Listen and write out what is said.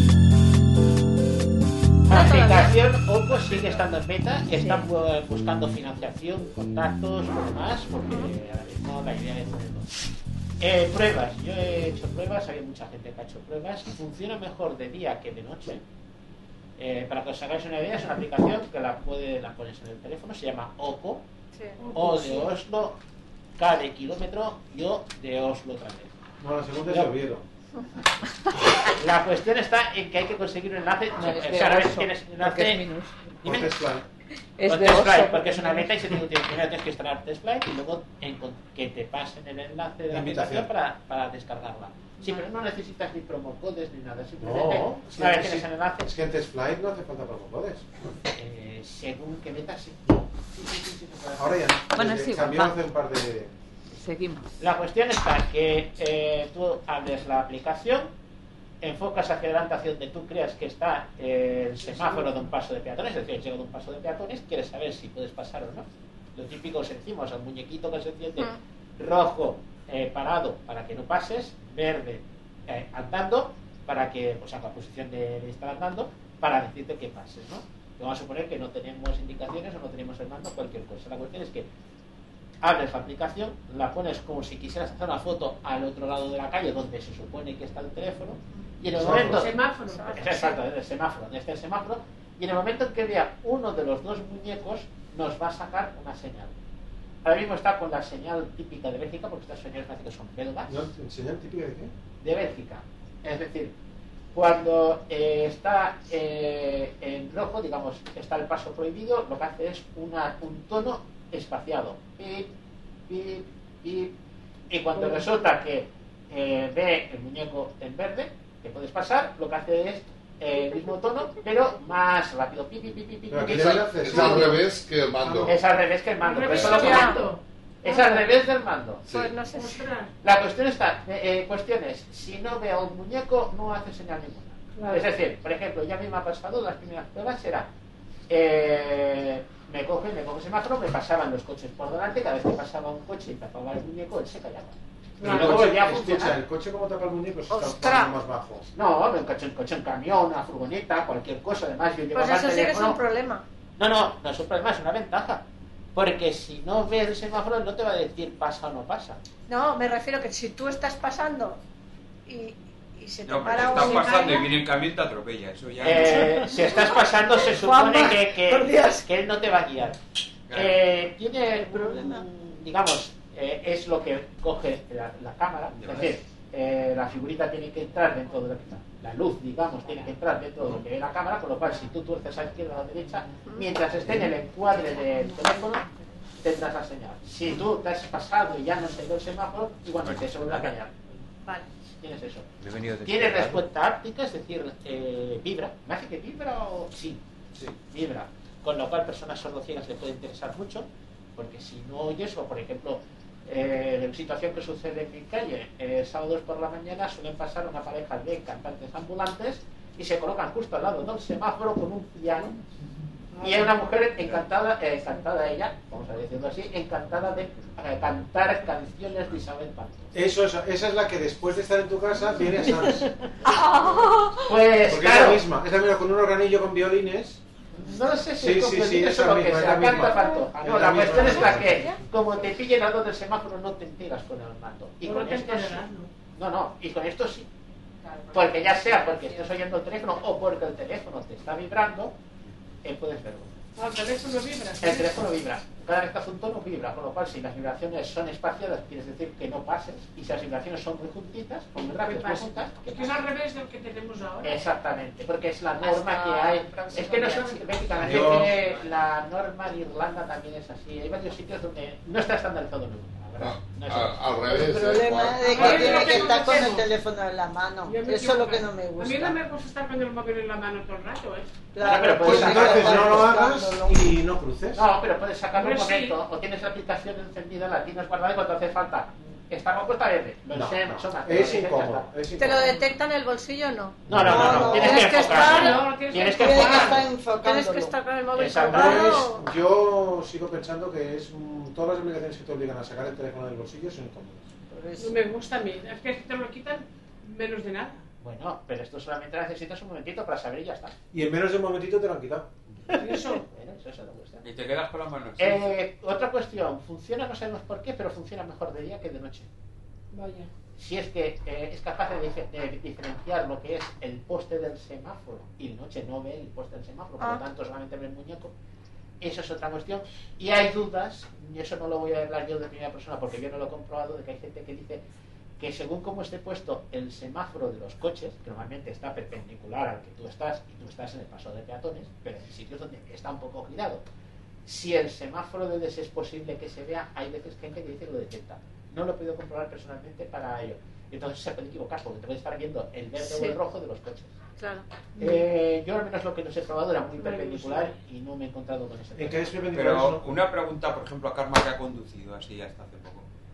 La aplicación Oppo sigue estando en beta, están bu- eh, buscando financiación, contactos y demás, porque ahora mismo la idea es tenerlo. Eh, pruebas, yo he hecho pruebas, hay mucha gente que ha hecho pruebas, funciona mejor de día que de noche. Eh, para que os hagáis una idea, es una aplicación que la, puede, la pones en el teléfono, se llama Oppo, O de Oslo, K de kilómetro, yo de Oslo otra vez. No, la segunda es de Oviedo. La cuestión está en que hay que conseguir un enlace. No, es de o sea, una vez oso, tienes un porque es enlace. minúsculo. Dime. Contextual. Es de Contextual, oso. porque es una meta y se tiene que primero tienes que instalar Tesla y luego encon- que te pasen el enlace de la Invitación. aplicación para, para descargarla. Sí, pero no necesitas ni promocodes ni nada, simplemente No, una sí, vez sí. tienes el enlace, Es que antes Flight no hace falta promocodes. eh, según que metas, sí. Sí, sí, sí, sí, se puede hacer. Ahora ya no. Bueno, Desde- sí, cambió va. hace un par de... Seguimos. La cuestión está que eh, tú abres la aplicación, enfocas hacia adelante hacia donde tú creas que está eh, el semáforo de un paso de peatones, es decir, llega de un paso de peatones, quieres saber si puedes pasar o no. Lo típico es encima, o sea, el muñequito que se enciende, rojo, eh, parado para que no pases, verde, eh, andando, para que, o sea, la posición de, de estar andando, para decirte que pases, ¿no? Vamos a suponer que no tenemos indicaciones o no tenemos el mando, cualquier cosa. La cuestión es que abres la aplicación, la pones como si quisieras hacer una foto al otro lado de la calle donde se supone que está el teléfono y en el Semáforo. momento Semáforo. exacto desde el semáforo desde el semáforo y en el momento en que vea uno de los dos muñecos nos va a sacar una señal ahora mismo está con la señal típica de Bélgica porque estas señales parece que son belgas ¿No? ¿Señal típica de qué? de Bélgica. Es decir, cuando eh, está eh, en rojo, digamos, está el paso prohibido, lo que hace es una- un tono espaciado. Pip, pip, pip. Y cuando resulta que eh, ve el muñeco en verde, que puedes pasar, lo que hace es eh, el mismo tono, pero más rápido. Pi, pi, pi, pi, pi, Pero aquí pi, pi. es al- es al revés que el mando. Es al revés que el mando. Al pero revés eso lo del comento. mando. Es al revés del mando. Pues no sé si... La cuestión está, eh, eh, cuestión es, si no veo un muñeco, no hace señal ninguna. Claro. Es decir, por ejemplo, ya a mí me ha pasado, las primeras pruebas era, eh, me coge, me coge semáforo, me pasaban los coches por delante, cada vez que pasaba un coche y tapaba el muñeco, él se callaba. Y Pero el luego coche- volvía a escucha, funcionar. el coche como tapa el muñeco se Ostras. está un poco más bajo. Pues No, me encacho un coche, un camión, una furgoneta, cualquier cosa, además yo llevaba Pues eso el sí que es teléfono. un problema. No, no, no es un problema, es una ventaja. Porque si no ves el semáforo, no te va a decir pasa o no pasa. No, me refiero que si tú estás pasando y, y se te No, pero para estás un pasando y caña- viene el camión y te atropella, eso ya... Eh, si estás pasando, se supone Juanma, que, por que, Dios. que él no te va a guiar. Eh, tiene problema, digamos, eh, es lo que coge la, la cámara, es decir, eh, la figurita tiene que entrar dentro de la, la luz, digamos, tiene que entrar dentro de lo que ve la cámara, con lo cual si tú tuerces a izquierda o a derecha, mientras esté en el encuadre del teléfono, tendrás la señal. Si tú te has pasado y ya no te dio el semáforo, igualmente se vuelve a callar. Vale. Tienes eso. Tiene respuesta áptica, es decir, eh, vibra. ¿Me hace que vibra o...? Sí, vibra. Con lo cual, personas sordociegas le puede interesar mucho, porque si no oyes, o por ejemplo, Eh, situación que sucede en mi calle. Eh, sábados por la mañana suelen pasar una pareja de cantantes ambulantes y se colocan justo al lado del semáforo con un piano. Y hay una mujer encantada, eh, encantada ella, vamos a decirlo así, encantada de eh, cantar canciones de Isabel Panto. Eso, eso, esa es la que después de estar en tu casa viene a Sams. Pues Porque es claro, la misma, es la misma con un organillo con violines. no sé si es Sí, sí, sí, comprendido es eso la lo que misma, es sea, la misma. canta Panto. Ah, No, Es la la misma, cuestión es es la la que, como te pillen al lado del semáforo, no te enteras con el mando. Y Bueno, con te esto enterarás, sí. No, no, y con esto sí. Porque ya sea porque estés oyendo el teléfono o porque el teléfono te está vibrando, eh, puedes verlo. Ah, el teléfono vibra. El teléfono vibra. Cada vez que hace un tono vibra, con lo cual si las vibraciones son espaciadas, quiere decir que no pases. Y si las vibraciones son muy juntitas, o muy rápidas, muy pasa? juntas, Pues que Que es al revés del que tenemos ahora. Exactamente, porque es la norma Hasta que hay. el próximo Es que no día, son chicos. Bélgicamente Adiós. tiene la norma de Irlanda también es así. Hay varios sitios donde no está estandarizado nunca, la Ah, verdad. No es así. al revés. eh, El problema es que tiene que estar con el teléfono en la mano. Eso es lo que no me A mí gusta. no me gusta estar con el móvil en la mano todo el rato, ¿eh? Claro, pero Pues puedes entonces sacarlo no lo hagas buscándolo. y no cruces. No, pero puedes sacarlo un Pero sí. momento, o tienes la aplicación encendida, la tienes guardada y cuando hace falta. Estamos puesta verde. Lo No, sé, no. mucho más, Es pero lo dicen, ya incómodo, está. es ¿Te lo incómodo. detecta en el bolsillo o no? No, no, no, no. Tienes que enfocarlo. Tienes que enfocarlo. Tienes que estar con el móvil colgado. Pues yo sigo pensando que es un- todas las obligaciones que te obligan a sacar el teléfono del bolsillo son incómodas. No me gusta a mí. Es que te lo quitan menos de nada. Bueno, pero esto solamente necesitas un momentito para saber y ya está. Y en menos de un momentito te lo han quitado. Eso. eso es la cuestión. Y te quedas con las manos. Eh, otra cuestión, funciona, no sabemos por qué, pero funciona mejor de día que de noche. Vaya. Si es que eh, es capaz de, dife- de diferenciar lo que es el poste del semáforo y de noche no ve el poste del semáforo, por Ah. lo tanto solamente ve el muñeco, eso es otra cuestión. Y hay dudas, y eso no lo voy a hablar yo de primera persona porque yo no lo he comprobado, de que hay gente que dice que según cómo esté puesto el semáforo de los coches, que normalmente está perpendicular al que tú estás y tú estás en el paso de peatones, pero en sitios donde está un poco girado. Si el semáforo de des es posible que se vea, hay veces gente que dice que lo detecta. No lo he podido comprobar personalmente para ello. Entonces se puede equivocar porque te puede estar viendo el verde Sí. o el rojo de los coches. Claro. Eh, yo al menos lo que nos he probado era muy perpendicular y no me he encontrado con ese problema. Pero una pregunta, por ejemplo, a Karma que ha conducido así hasta hace poco.